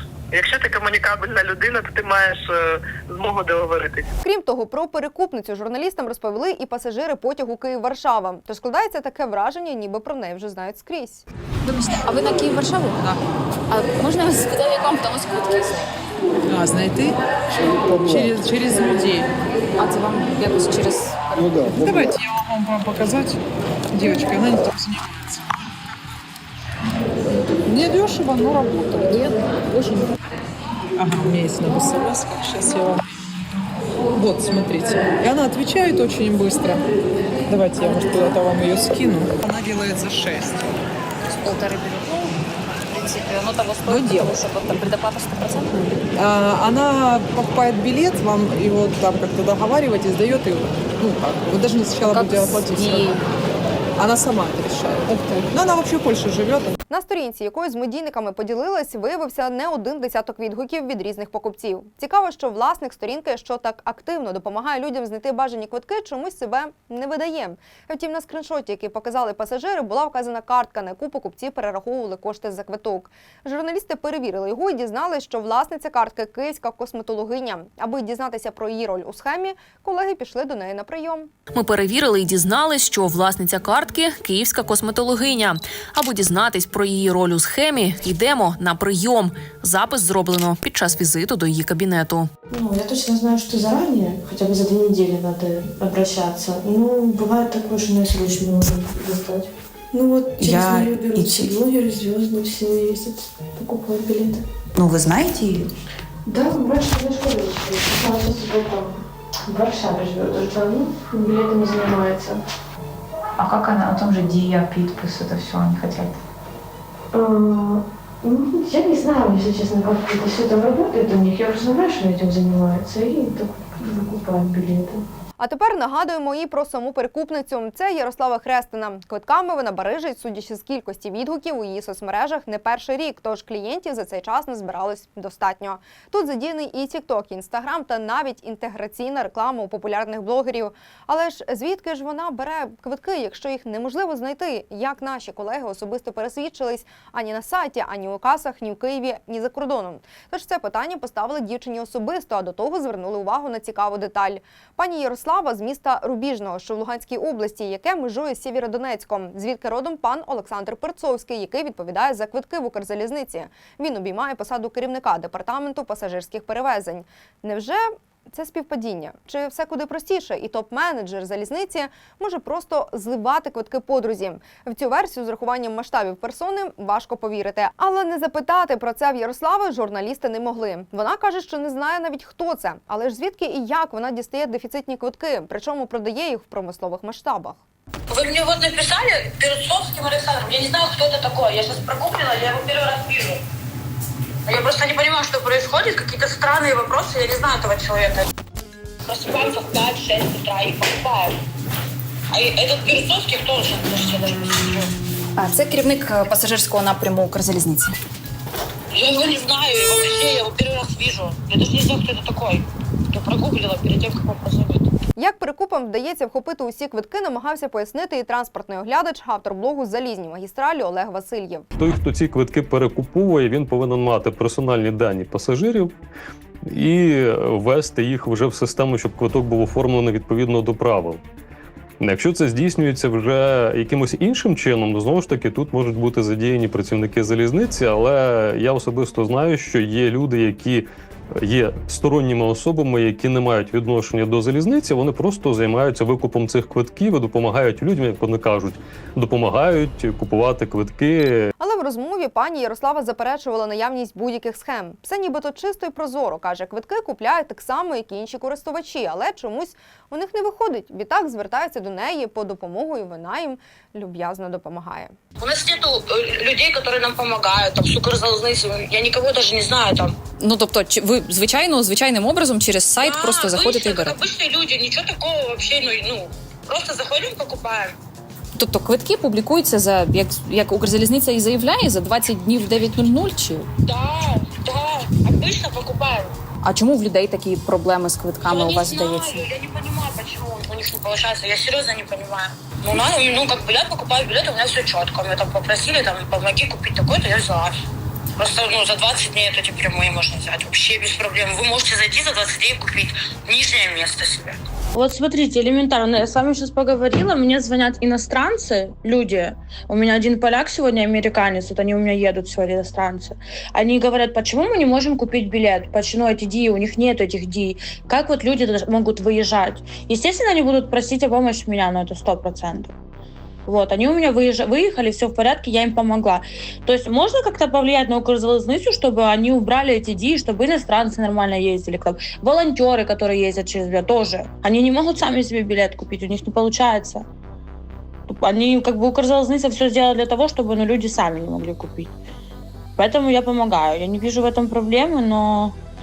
якщо ти комунікабельна людина, то ти маєш е, змогу договоритися. Крім того, про перекупницю журналістам розповіли і пасажири потягу Київ-Варшава. Тож складається таке враження, ніби про неї вже знають скрізь. Вибачте, а ви на Київ Варшаву? Так. А можна вас сказати, в якому тому квитки? А, знайти через, через людей. А це вам якось через Давайте я могу вам показать. Девочка, она этим занимается. Не дешево, но работает. Нет, очень. Ага, у меня есть на смс. Сейчас я вам... Вот, смотрите. И она отвечает очень быстро. Давайте я, может, куда-то вам ее скину. Она делает за 6. полторы берут. Ну, в принципе, оно того стоит, Ну, дело. что там предоплата 100%. А, она покупает билет, вам его там как-то договариваетесь, дает и ну как, вы должны сначала Как будете оплатить. Она сама это решает. Но она вообще в Польше живет. На сторінці, якою з медійниками поділилась, виявився не один десяток відгуків від різних покупців. Цікаво, що власник сторінки, що так активно допомагає людям знайти бажані квитки, чомусь себе не видає. Втім, на скріншоті, який показали пасажири, була вказана картка, на яку покупці перераховували кошти за квиток. Журналісти перевірили його і дізналися, що власниця картки київська косметологиня. Аби дізнатися про її роль у схемі, колеги пішли до неї на прийом. Ми перевірили і дізнались, що власниця картки київська косметологиня. Аби дізнатись про її роль у схемі, йдемо на прийом. Запис зроблено під час візиту до її кабінету. Ну я точно знаю, що зарані, хоча б за дві неділі треба обращатися. Ну буває також, що не срочно можна достати. Ну вот я берутся и... блогеры, звезды, все ездят, покупают билеты. Ну вы знаете ее? Да, брат живет в Париже. Она там в Варшаве живет, уже ну, билетами занимается. А как она, на том же дія, підпис это все они хотят? Е, ну, я не знаю, если честно, как это все там работает у них. Я уже знаю, что этим занимаются, и так покупают билеты. А тепер нагадуємо і про саму перекупницю. Це Ярослава Хрестина. Квитками вона барижить, судячи з кількості відгуків у її соцмережах, не перший рік. Тож клієнтів за цей час не збиралось достатньо. Тут задіяний і TikTok, і Instagram та навіть інтеграційна реклама у популярних блогерів. Але ж звідки ж вона бере квитки, якщо їх неможливо знайти? Як наші колеги особисто пересвідчились ані на сайті, ані у касах, ні в Києві, ні за кордоном. Тож це питання поставили дівчині особисто, а до того звернули увагу на цікаву деталь. Пані Ярослава з міста Рубіжного, що в Луганській області, яке межує з Сєвєродонецьком, звідки родом пан Олександр Перцовський, який відповідає за квитки в Укрзалізниці. Він обіймає посаду керівника департаменту пасажирських перевезень. Невже це співпадіння? Чи все куди простіше? І топ-менеджер залізниці може просто зливати квитки подрузі. В цю версію з рахуванням масштабів персони важко повірити. Але не запитати про це в Ярослави журналісти не могли. Вона каже, що не знає навіть хто це, але ж звідки і як вона дістає дефіцитні квитки, причому продає їх в промислових масштабах. Вы мне вот написали Перцовским олександром? Я не знаю, хто это такой. Я сейчас прогуглила, я его первый раз вижу. А я просто не понимаю, что происходит. Какие-то странные вопросы. Я не знаю этого человека. Просыпаемся в 5-6 утра и покупаем. А этот Березовский кто же? А це керівник пасажирського напряму Укрзалізниці. Я его не знаю, я вообще, я его первый раз вижу. Я даже не знаю, кто это такой. Я прогуглила перед тем, как он позвонит. Як перекупам вдається вхопити усі квитки, намагався пояснити і транспортний оглядач, автор блогу Залізні магістралі Олег Васильєв. Той, хто ці квитки перекуповує, він повинен мати персональні дані пасажирів і ввести їх вже в систему, щоб квиток був оформлений відповідно до правил. Якщо це здійснюється вже якимось іншим чином, то знову ж таки тут можуть бути задіяні працівники залізниці, але я особисто знаю, що є люди, які є сторонніми особами, які не мають відношення до залізниці, вони просто займаються викупом цих квитків і допомагають людям, як вони кажуть, допомагають купувати квитки. Але в розмові пані Ярослава заперечувала наявність будь-яких схем. Все нібито чисто і прозоро каже, квитки купляють так само, як і інші користувачі, але чомусь у них не виходить. Відтак звертаються до неї по допомогу, і вона їм люб'язно допомагає. У нас нету е, людей, які нам допомагають там сукорзалозниці. Я нікого навіть не знаю там. Ну тобто, чи ви звичайно звичайним образом через сайт а, просто заходите обичні, і берете? обичні люди, нічого такого взагалі, ну, ну просто заходимо, покупаємо. Тобто квитки публікуються за як як Укрзалізниця і заявляє за 20 днів 9.00 чи Так, так. Обично покупаю. А чому в людей такі проблеми з квитками ну, у вас здається? Я не розумію, чому у них не виходить. Я серйозно не розумію. Ну, на, ну, ну как бы я покупаю билеты, у меня все четко. Меня там попросили, там, помоги купить такой-то, я взяла. Просто ну, за 20 дней это эти прямые можно взять. Вообще без проблем. Вы можете зайти за 20 дней и купить нижнее место себе. Вот смотрите, элементарно, я с вами сейчас поговорила, мне звонят иностранцы, люди, у меня один поляк сегодня, американец, вот они у меня едут сегодня, иностранцы, они говорят, почему мы не можем купить билет, почему эти ДИ, у них нет этих ДИ, как вот люди могут выезжать. Естественно, они будут просить о помощи меня, но это сто процентов. Вот, они у меня выезжа- выехали, все в порядке, я им помогла. То есть можно как-то повлиять на Укрзалезницу, чтобы они убрали эти ди, чтобы иностранцы нормально ездили, там, волонтеры, которые ездят через билет, тоже. Они не могут сами себе билет купить, у них не получается. Они, как бы, Укрзалезница все сделала для того, чтобы ну, люди сами не могли купить. Поэтому я помогаю. Я не вижу в этом проблемы, но